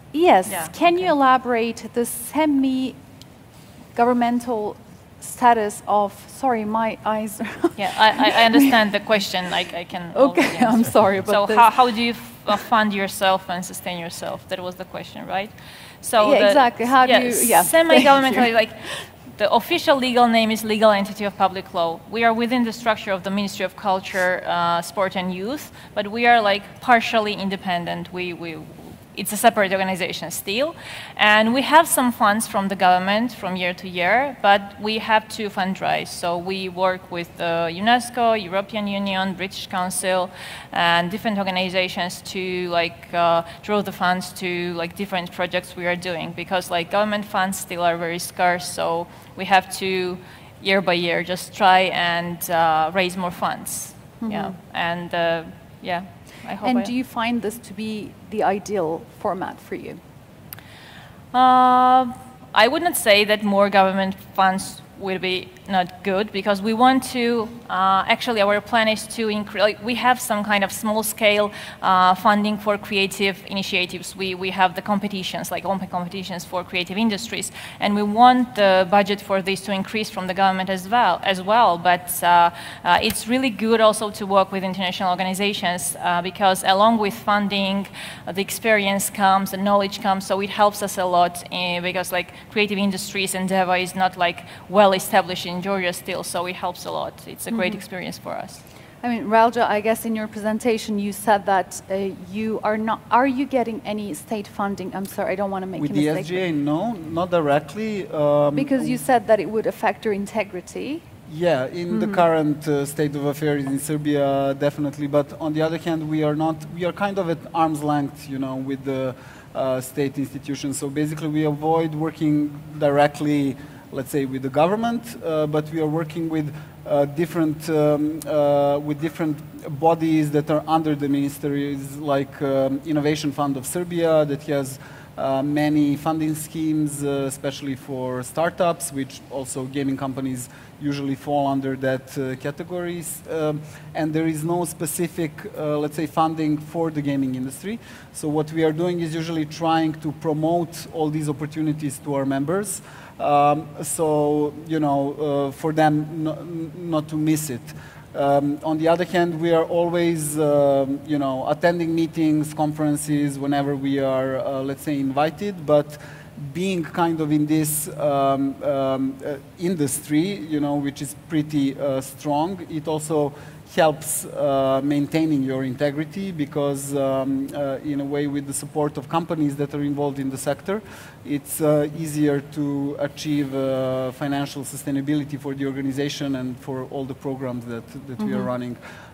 Yes. Yeah, Can okay. you elaborate the semi-governmental status of, sorry, my eyes. yeah, I, I understand the question. Like I can. Okay, I'm sorry. so this. how, how do you uh, fund yourself and sustain yourself? That was the question, right? So yeah, the, exactly. How yeah, do you? Yeah. Semi-governmental, like the official legal name is Legal Entity of Public Law. We are within the structure of the Ministry of Culture, uh, Sport and Youth, but we are like partially independent. We, we, it's a separate organization still. And we have some funds from the government from year to year, but we have to fundraise. So we work with uh, UNESCO, European Union, British Council, and different organizations to like uh, draw the funds to like different projects we are doing because like government funds still are very scarce. So we have to year by year just try and uh, raise more funds. Mm -hmm. Yeah, and uh, yeah. And I do you find this to be the ideal format for you? Uh, I would not say that more government funds will be not good because we want to, uh, actually our plan is to increase, like we have some kind of small scale uh, funding for creative initiatives. We, we have the competitions, like open competitions for creative industries, and we want the budget for this to increase from the government as well, as well. but uh, uh it's really good also to work with international organizations uh, because along with funding, uh, the experience comes, the knowledge comes, so it helps us a lot in, because like creative industries DEVA is not like well established in in Georgia still, so it helps a lot. It's a great mm -hmm. experience for us. I mean, Ralja, I guess in your presentation you said that uh, you are not. Are you getting any state funding? I'm sorry, I don't want to make with a mistake. With the SGA, no, not directly. Um, because you said that it would affect your integrity. Yeah, in mm -hmm. the mm-hmm. current uh, state of affairs in Serbia, definitely. But on the other hand, we are not. We are kind of at arm's length, you know, with the uh, state institutions. So basically, we avoid working directly let's say, with the government, uh, but we are working with uh, different um, uh, with different bodies that are under the ministries, like um, Innovation Fund of Serbia, that has uh, many funding schemes, uh, especially for startups, which also gaming companies usually fall under that uh, categories. Um, and there is no specific, let's say, funding for the gaming industry. So what we are doing is usually trying to promote all these opportunities to our members. Um, so, you know, uh, for them not, to miss it. Um, on the other hand, we are always, um, you know, attending meetings, conferences, whenever we are, uh, let's say, invited, but being kind of in this um, um, uh, industry, you know, which is pretty uh, strong, it also helps uh, maintaining your integrity because um, uh, in a way with the support of companies that are involved in the sector it's uh, easier to achieve uh, financial sustainability for the organization and for all the programs that, that mm -hmm. we are mm-hmm. running